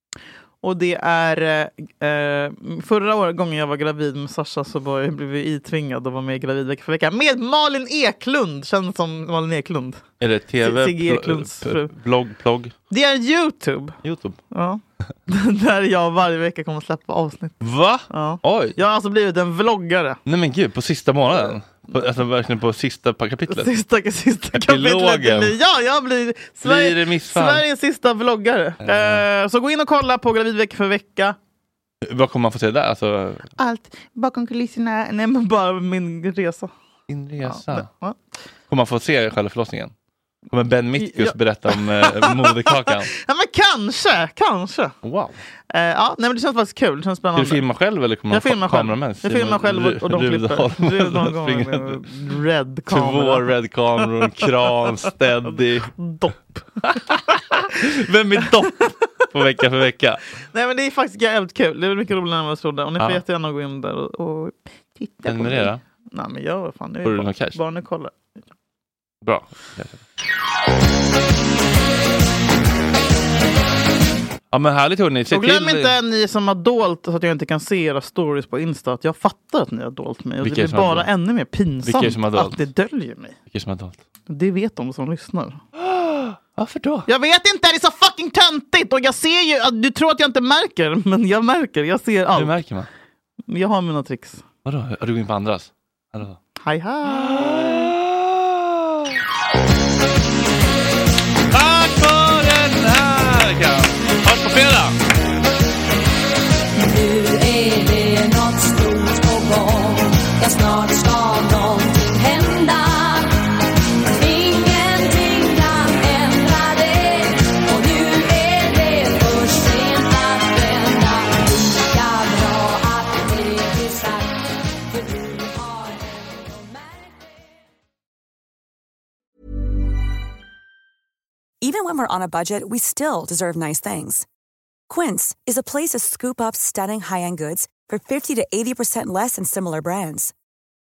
Och det är... eh, Eh, förra året, gången jag var gravid med Sasha så var jag, blev jag itvingad att vara med i Gravid vecka för vecka. Med Malin Eklund! Känns som Malin Eklund. Är det tv? Sigge pl- Eklunds pl- fru. Blogg, plogg? Det är Youtube. Youtube? Ja. Där jag varje vecka kommer att släppa avsnitt. Va? Ja. Oj! Jag har alltså blivit en vloggare. Nej men gud, på sista månaden? På, alltså verkligen på sista pa- kapitlet? Sista, sista Epilogen. Ja, jag blir Blir Sverige, det missfall? Sveriges sista vloggare. Eh, så gå in och kolla på Gravid vecka för vecka. Vad kommer man få se där? Alltså, Allt bakom kulisserna. Nej, men bara min resa. Din resa. Ja, men, kommer man få se själva förlossningen? Kommer Ben Mitkus Ja. berätta om eh, moderkakan? ja, men kanske, kanske. Wow. Eh, ja, nej, men det känns faktiskt kul. Det känns Ska du spännande. filma själv eller kommer Jag man filmar ha själv. kameramän? Jag filmar själv och- och de klipper. Rudolf kommer med red kamera. Två red kameror, kran, steady. Dopp. Vem är dopp på vecka för vecka? Nej, men det är faktiskt jävligt kul. Det är mycket roligare än vad jag trodde. Och ni får Ja. jättegärna gå in där och, och titta på mig. Prenumerera. Nej, men jag, vad fan, nu Får du är någon cash? det barnen kollar. Bra. Ja men härligt hörni. Se Och glöm till- inte ni som har dolt så att jag inte kan se era stories på Insta att jag fattar att ni har dolt mig. Och det Vilka är blir som har bara dolt? ännu mer Vilka är det pinsamt som har dolt? att det döljer mig. Vilket som är dolt. Det vet de som lyssnar. Varför då? Jag vet inte, det är så fucking töntigt! Och jag ser ju, att du tror att jag inte märker, men jag märker. Jag ser Hur allt. märker man? Jag har mina tricks. Vadå? Har du gått in på andras? Hallå? Hej hej! Tack för den här veckan! Hörs på fredag! Nu är det något stort på gång Ja, snart ska någonting hända Ingenting kan ändra det Och nu är det för sent att vända Lika bra att det är sagt För du har ändå märkt Even when we're on a budget, we still deserve nice things. Quince is a place to scoop up stunning high end goods for 50 to 80% less than similar brands.